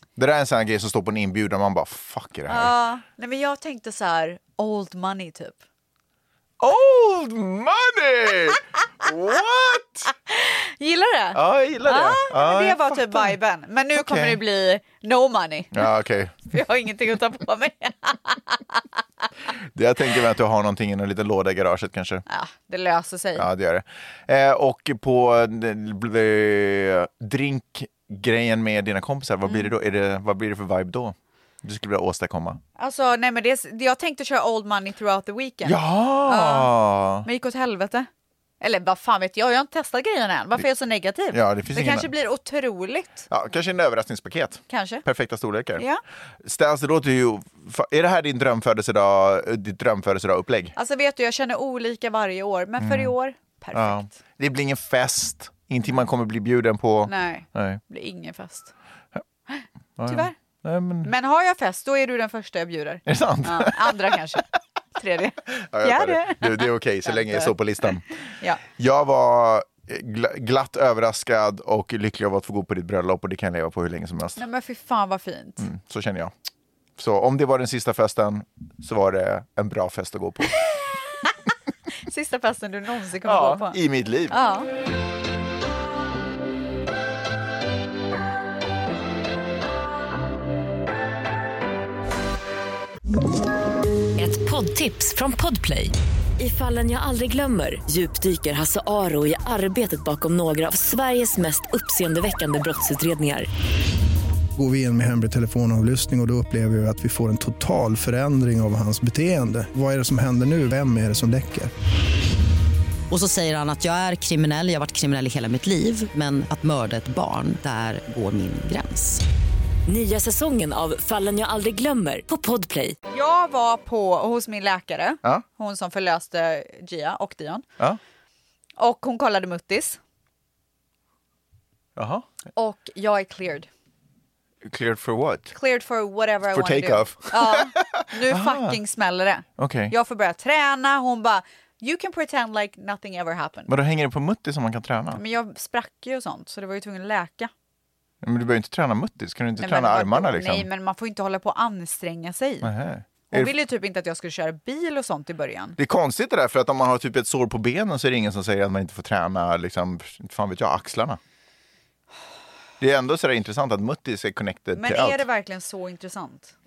där är en sån här grej som står på en inbjudan, man bara fuck är det här? ja, ah, nej, men jag tänkte så här old money typ. Old money! What? Gillar det? Ja, jag gillar det. Ja, men det jag var fattar. typ viben. Men nu kommer Okej. det bli no money. Ja, okej. För jag har ingenting att ta på mig. Det Jag tänker mig att du har någonting i en liten låda i garaget kanske. Ja, det löser sig. Ja, det gör det. Eh, och på eh, drinkgrejen med dina kompisar, vad blir det då? Är det, vad blir det för vibe då? Du skulle vilja åstadkomma? Alltså, nej men det, är- jag tänkte köra old money throughout the weekend. Ja! Men gick åt helvete. Eller vad fan vet jag, jag har inte testat grejen än. Varför är jag så negativ? Ja, det finns ingen- kanske blir otroligt. ja! Kanske en överraskningspaket. Kanske. Perfekta storlekar. Ja. Stans, det låter ju... fa- Är det här din drömfödelsedag, eh, ditt drömfödelsedag-upplägg? Alltså vet du, jag känner olika varje år. Men för i år, Mm. Ja. perfekt. Det blir ingen fest, ingenting man kommer bli bjuden på. Nej, Nej. det blir ingen fest. Ja, Tyvärr. Ja. Nej, men... Men har jag fest, då är du den första jag bjuder. Är det sant? Ja, andra kanske. Tredje. Ja, jag tar Fjärde. det. Du, det är okej, så länge jag står på listan. Ja. Jag var eh, gla- glatt överraskad och lycklig av att få gå på ditt bröllop och det kan jag leva på hur länge som helst. Nej men fy fan vad fint. Mm, Så känner jag. Så om det var den sista festen så var det en bra fest att gå på. Sista festen du någonsin kommer gå Ja, på. i mitt liv. Ja. Ett poddtips från Podplay. I fallen jag aldrig glömmer djupdyker Hasse Aro i arbetet bakom några av Sveriges mest uppseendeväckande brottsutredningar. Går vi in med hemlig telefonavlyssning och, och då upplever vi att vi får en total förändring av hans beteende. Vad är det som händer nu? Vem är det som läcker? Och så säger han att jag är kriminell, jag har varit kriminell i hela mitt liv men att mörda ett barn, där går min gräns. Nya säsongen av Fallen jag aldrig glömmer på Podplay. Jag var på, hos min läkare, Ja. hon som förlöste Gia och Dion. Ja. Och hon kollade muttis Jaha. och jag är cleared. Cleared for what? Cleared for whatever I For wanna do. take-off. Ah. Ja, nu fucking smäller det. Okej. Jag får börja träna, hon bara you can pretend like nothing ever happened. Men då hänger det på mutti som man kan träna? Men jag sprack ju och sånt så det var ju tvungen att läka. Men du behöver inte träna muttis, kan du inte Nej, träna men armarna vadå? liksom? Nej men man får inte hålla på och anstränga sig. Nähä. Är Hon det, ville ju typ inte att jag skulle köra bil och sånt i början. det är konstigt det där, för att om man har typ ett sår på benen så är det ingen som säger att man inte får träna, liksom, inte fan vet jag, axlarna. Det är ändå sådär intressant att muttis är connected Men till är allt. det verkligen så intressant?